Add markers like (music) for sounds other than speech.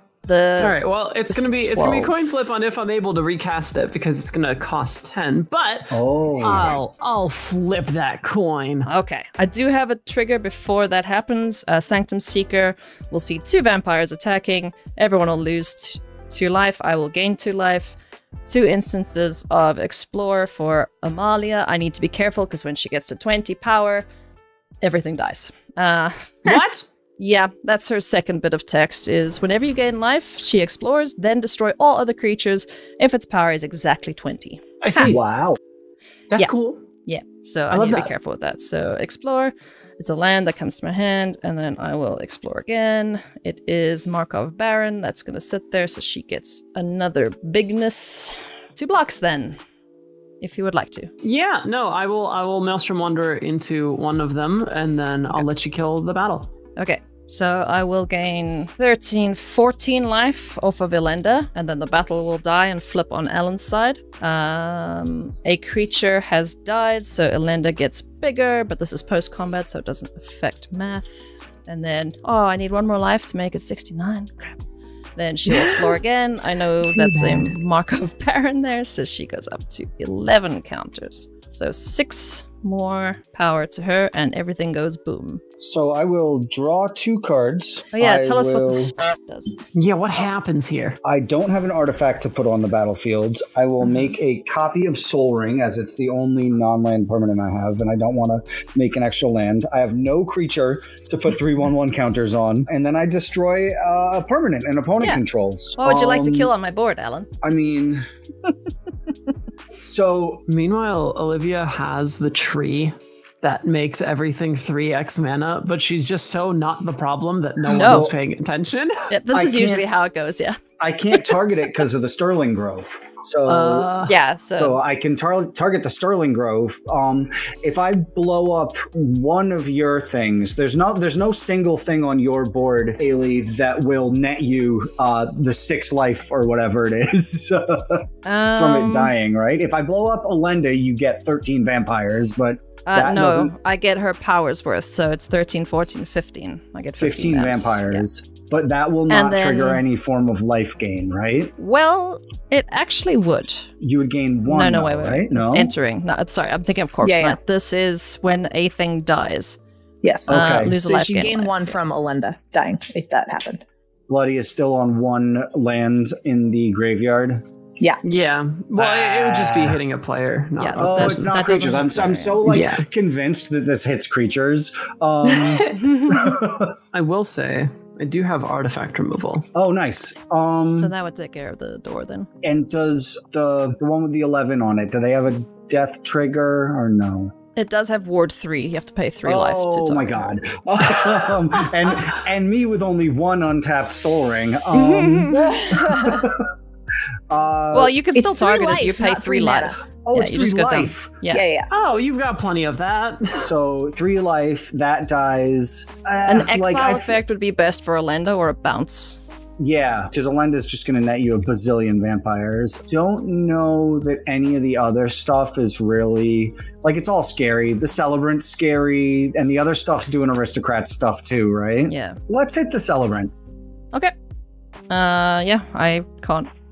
the. All right. Well, it's gonna be it's gonna be a coin flip on if I'm able to recast it because it's gonna cost ten. But Oh. I'll I'll flip that coin. Okay. I do have a trigger before that happens. Uh, Sanctum Seeker will see two vampires attacking. Everyone will lose t- two life. I will gain two life. Two instances of Explore for Amalia. I need to be careful because when she gets to 20 power, everything dies. Uh, (laughs) What? Yeah, that's her second bit of text is whenever you gain life, she explores, then destroy all other creatures if its power is exactly 20. I see. Wow. That's Yeah. cool. Yeah, so I I, need to that. be careful with that. So explore. It's a land that comes to my hand, and then I will explore again. It is Markov Baron. That's gonna sit there, so she gets another bigness. Two blocks then, if you would like to. Yeah. No, I will I will Maelstrom wander into one of them, and then I'll let you kill the battle. Okay, So I will gain 13, 14 life off of Elenda, and then the battle will die and flip on Alan's side. Um, a creature has died, so Elenda gets bigger, but this is post combat, so it doesn't affect math. And then, oh, I need one more life to make it 69. Crap. Then she'll explore again. I know (laughs) that's a Markov (laughs) Baron there, so she goes up to 11 counters. So six more power to her, and everything goes boom. So I will draw two cards. Oh yeah, I tell us what will- this does. Yeah, what happens here? I don't have an artifact to put on the battlefield. I will make a copy of Sol Ring, as it's the only non-land permanent I have, and I don't want to make an extra land. I have no creature to put three one-one (laughs) counters on, and then I destroy uh, a permanent and opponent Yeah. controls. What would you like to Um, kill on my board, Alan? I mean, (laughs) so Meanwhile, Olivia has the tree that makes everything 3x mana, but she's just so not the problem that no, No. one's paying attention. (laughs) Yeah, this I is usually how it goes. Yeah. I can't target it because of the Sterling Grove. So. Uh, Yeah. So, So I can tar- target the Sterling Grove. Um, if I blow up one of your things, there's not there's no single thing on your board, Eilidh, that will net you uh, the six life or whatever it is (laughs) from um, it dying, right? If I blow up Elenda, you get 13 vampires, but Uh, no, doesn't- I get her powers worth, so it's 13, 14, 15. I get 15, 15 vamps. vampires. But that will not then- trigger any form of life gain, right? Well, it actually would. You would gain one, no, no, though, wait, wait, right? wait. No. It's entering. No, sorry, I'm thinking of Corpse Yeah, yeah. This is when a thing dies. Yes. Okay. Uh, lose a so life, she gain a gained life. one from Elenda dying, if that happened. Bloody is still on one land in the graveyard. Yeah. Yeah. Well, it, it would just be Ah. hitting a player, not Yeah, a Oh, That- it's not creatures. I'm, hit I'm so like Yeah. convinced that this hits creatures. (laughs) Um, I will say, I do have artifact removal. oh, nice. Um, So that would take care of the door then. and does the the one with the eleven on it? Do they have a death trigger or no? It does have ward three. You have to pay three life to Oh my god! um, and and me with only one untapped Sol ring. Um, (laughs) uh, Well, you can still three target it. You pay three three mana. life. oh, yeah, it's you three just got done. life. Yeah. Yeah, yeah. Oh, you've got plenty of that. So three life that dies. Uh, An exile like, th- effect would be best for Elenda or a bounce. Yeah, because Elenda's just going to net you a bazillion vampires. Don't know that any of the other stuff is really like it's all scary. The celebrant's scary, and the other stuff's doing aristocrat stuff too, right? Yeah. Let's hit the celebrant. Okay. Uh, yeah, I can't.